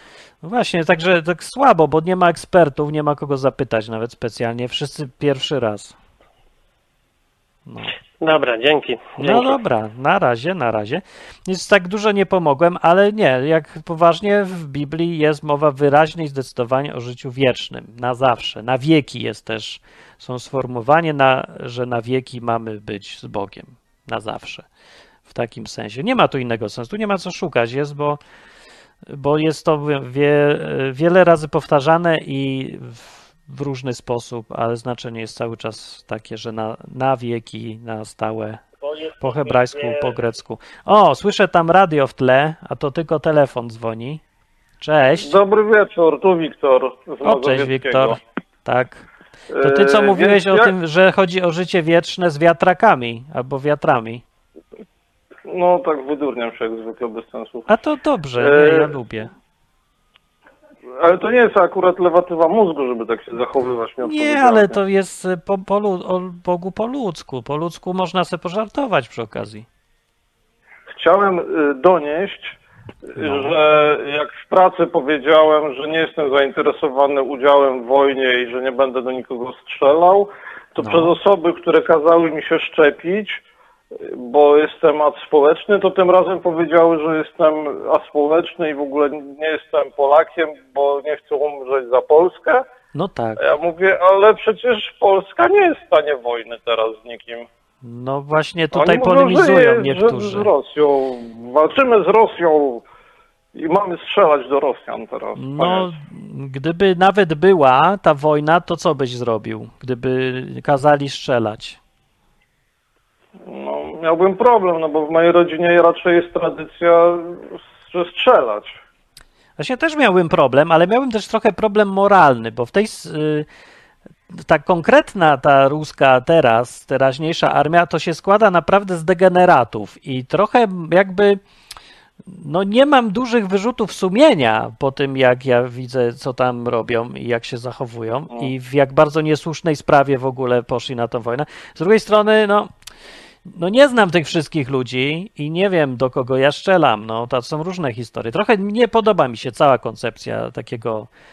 No właśnie, także tak słabo, bo nie ma ekspertów, nie ma kogo zapytać nawet specjalnie. Wszyscy pierwszy raz. No. Dobra, dzięki. No dzięki. dobra, na razie, na razie. Nic tak dużo nie pomogłem, ale nie, jak poważnie w Biblii jest mowa wyraźnie i zdecydowanie o życiu wiecznym, na zawsze, na wieki jest też, są sformułowanie, na, że na wieki mamy być z Bogiem, na zawsze, w takim sensie. Nie ma tu innego sensu, tu nie ma co szukać, jest, bo, bo jest to wie, wiele razy powtarzane i w, w różny sposób, ale znaczenie jest cały czas takie, że na, na wieki, na stałe po hebrajsku, po grecku. O, słyszę tam radio w tle, a to tylko telefon dzwoni. Cześć. Dobry wieczór, tu Wiktor O, cześć. Wiktor. Tak. To ty co E, mówiłeś o jak- tym, że chodzi o życie wieczne z wiatrakami albo wiatrami. No tak wydurniam się jak zwykle bez sensu. A to dobrze, E, ja lubię. Ale to nie jest akurat lewatywa mózgu, żeby tak się zachowywać. Nie, ale to jest e, po, po, o Bogu po ludzku. Po ludzku można sobie pożartować przy okazji. Chciałem y, donieść, No. że jak w pracy powiedziałem, że nie jestem zainteresowany udziałem w wojnie i że nie będę do nikogo strzelał, to No. przez osoby, które kazały mi się szczepić, bo jestem aspołeczny, to tym razem powiedziały, że jestem aspołeczny i w ogóle nie jestem Polakiem, bo nie chcę umrzeć za Polskę. No tak. A ja mówię, ale przecież Polska nie jest w stanie wojny teraz z nikim. No właśnie tutaj Oni mówią, polemizują że, że z niektórzy. Rosją. Walczymy z Rosją i mamy strzelać do Rosjan teraz. No, gdyby nawet była ta wojna, to co byś zrobił, gdyby kazali strzelać? No, miałbym problem, no bo w mojej rodzinie raczej jest tradycja, że strzelać. Właśnie też miałbym problem, ale miałbym też trochę problem moralny, bo w tej y, ta konkretna, ta ruska teraz, teraźniejsza armia, to się składa naprawdę z degeneratów i trochę jakby no nie mam dużych wyrzutów sumienia po tym, jak ja widzę, co tam robią i jak się zachowują i w jak bardzo niesłusznej sprawie w ogóle poszli na tą wojnę. Z drugiej strony, no, no nie znam tych wszystkich ludzi i nie wiem, do kogo ja strzelam. No, to są różne historie. Trochę nie podoba mi się cała koncepcja takiego